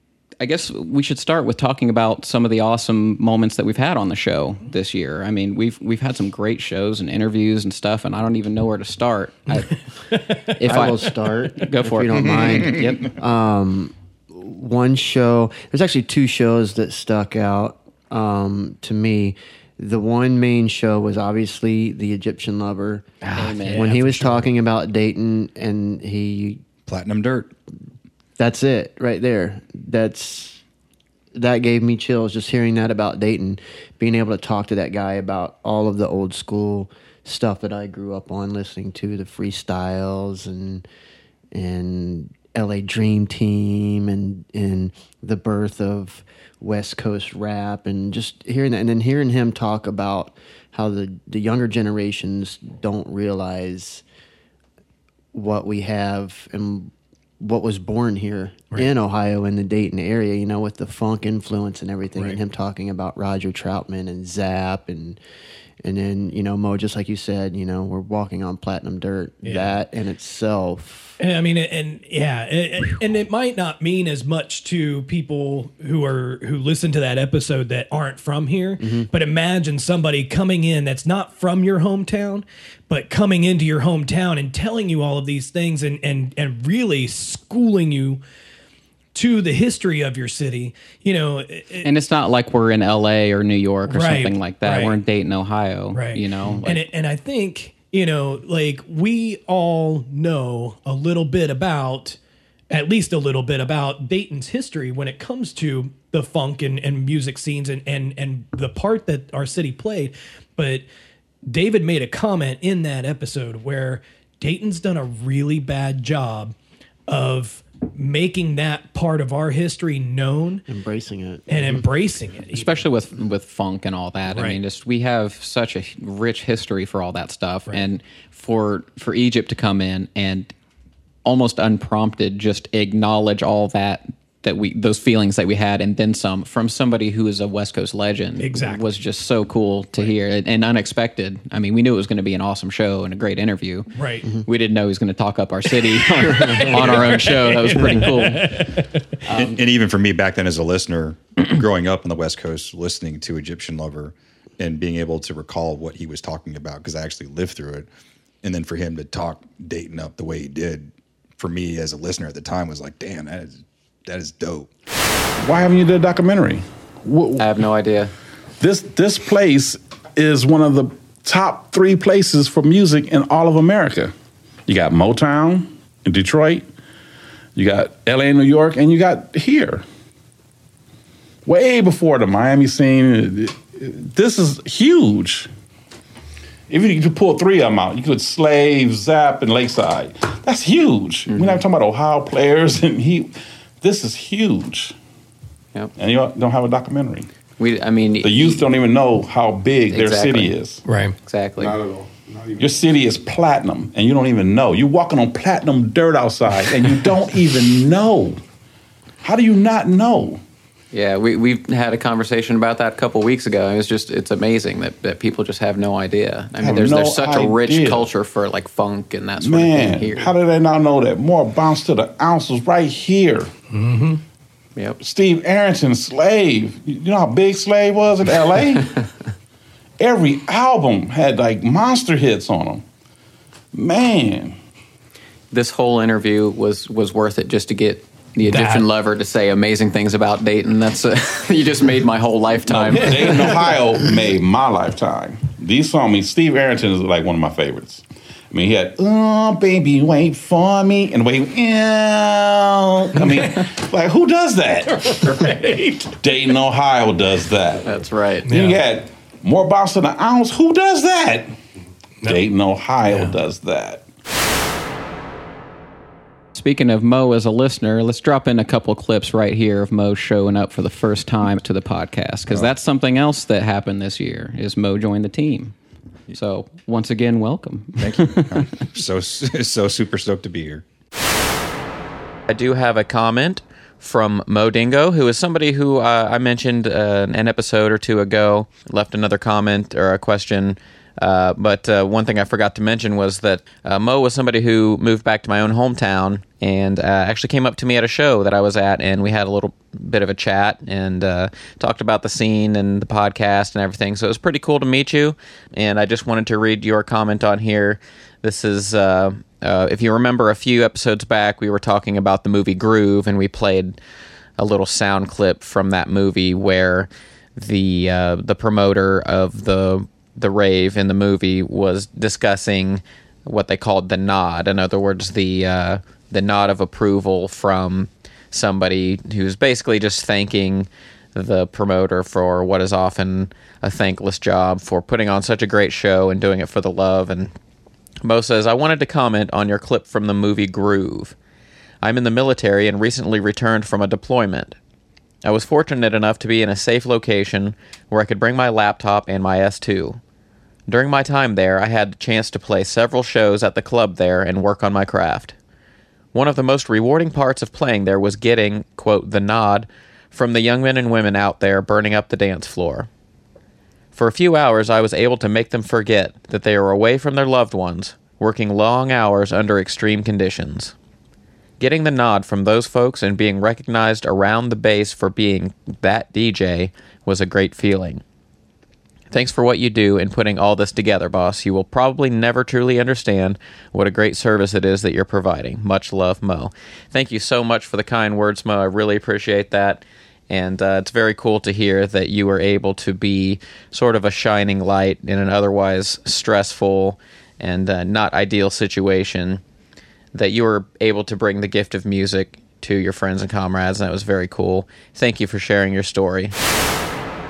I guess we should start with talking about some of the awesome moments that we've had on the show this year. I mean, we've we've had some great shows and interviews and stuff, and I don't even know where to start. I, if I will start. Go if it. you don't mind. yep. one show there's actually two shows that stuck out um, to me the one main show was obviously the egyptian lover Amen. when Yeah, he was sure. talking about dayton and he Platinum Dirt. That's it right there. That's that gave me chills just hearing that about dayton being able to talk to that guy about all of the old school stuff that i grew up on listening to the freestyles and and LA Dream Team and and the birth of West Coast rap and just hearing that and then hearing him talk about how the the younger generations don't realize what we have and what was born here in Ohio in the Dayton area, you know, with the funk influence and everything, Right. and him talking about Roger Troutman and Zap and and then you know Mo, just like you said, you know, we're walking on platinum dirt. That in itself, And I mean, and yeah, and, and it might not mean as much to people who are who listen to that episode that aren't from here. Mm-hmm. But imagine somebody coming in that's not from your hometown, but coming into your hometown and telling you all of these things and and and really schooling you to the history of your city. You know, it- And it's not like we're in LA or New York or Right, something like that. right. We're in Dayton, Ohio. right You know, and it, and i think you know like we all know a little bit about at least a little bit about dayton's history when it comes to the funk and, and music scenes and, and and the part that our city played but david made a comment in that episode where dayton's done a really bad job of making that part of our history known embracing it. and mm-hmm. embracing it especially with with funk and all that. I mean, just we have such a rich history for all that stuff, and for for Egypt to come in and almost unprompted just acknowledge all that that we those feelings that we had and then some from somebody who is a West Coast legend Exactly. was just so cool to hear and, and unexpected. I mean, we knew it was going to be an awesome show and a great interview. Right. Mm-hmm. We didn't know he was going to talk up our city on, on our own show. That was pretty cool. Um, and, and even for me back then as a listener, growing up on the West Coast, listening to Egyptian Lover and being able to recall what he was talking about because I actually lived through it, and then for him to talk Dayton up the way he did, for me as a listener at the time was like, damn, that is that is dope. Why haven't you did a documentary? I have no idea. This this place is one of the top three places for music in all of America. You got Motown in Detroit, you got LA, and New York, and you got here. Way before the Miami scene, this is huge. If you could pull three of them out, you could Slave, Zap, and Lakeside. That's huge. We're not mm-hmm. talking about Ohio players, and he. This is huge, Yep. and you don't have a documentary. We, I mean, The youth don't even know how big their city is. Right. exactly. Not at all. Not. Your city is platinum, and you don't even know. You're walking on platinum dirt outside, and you don't even know. How do you not know? Yeah, we we had a conversation about that a couple weeks ago. It was just it's amazing that, that people just have no idea. I mean, Have there's no there's such a rich culture for like funk and that sort of Man, thing here. how do they not know that? More bounce to the ounces right here. Mm-hmm. yep. Steve Arrington, Slave. You know how big Slave was in LA? Every album had like monster hits on them. Man. This whole interview was was worth it just to get the That- Egyptian lover to say amazing things about Dayton. That's uh, you just made my whole lifetime. Dayton, Ohio made my lifetime. These songs, Steve Arrington is like one of my favorites. I mean, he had, oh, baby, wait for me, and wait, yeah. I mean, like, who does that? Right. Dayton, Ohio does that. That's right. Then you Yeah. had more bounce than an ounce. Who does that? Dayton, Ohio does that. Speaking of Mo as a listener, let's drop in a couple clips right here of Mo showing up for the first time to the podcast because that's something else that happened this year is Mo joined the team. So once again, welcome. Thank you. I'm so so super stoked to be here. I do have a comment from Mo Dingo, who is somebody who uh, I mentioned uh, an episode or two ago, left another comment or a question. Uh, but uh, one thing I forgot to mention was that uh, Mo was somebody who moved back to my own hometown and uh, actually came up to me at a show that I was at, and we had a little bit of a chat and uh, talked about the scene and the podcast and everything. So it was pretty cool to meet you. And I just wanted to read your comment on here. This is, if you remember a few episodes back, we were talking about the movie Groove, and we played a little sound clip from that movie where the the promoter of the the rave in the movie was discussing what they called the nod. In other words, the uh, the nod of approval from somebody who's basically just thanking the promoter for what is often a thankless job for putting on such a great show and doing it for the love and Mo says, I wanted to comment on your clip from the movie Groove. I'm in the military and recently returned from a deployment. I was fortunate enough to be in a safe location where I could bring my laptop and my S2. During my time there, I had the chance to play several shows at the club there and work on my craft. One of the most rewarding parts of playing there was getting, quote, the nod from the young men and women out there burning up the dance floor. For a few hours, I was able to make them forget that they are away from their loved ones, working long hours under extreme conditions. Getting the nod from those folks and being recognized around the base for being that DJ was a great feeling. Thanks for what you do in putting all this together, boss. You will probably never truly understand what a great service it is that you're providing. Much love, Mo. Thank you so much for the kind words, Mo. I really appreciate that. And uh, it's very cool to hear that you were able to be sort of a shining light in an otherwise stressful and uh, not ideal situation. That you were able to bring the gift of music to your friends and comrades, and that was very cool. Thank you for sharing your story.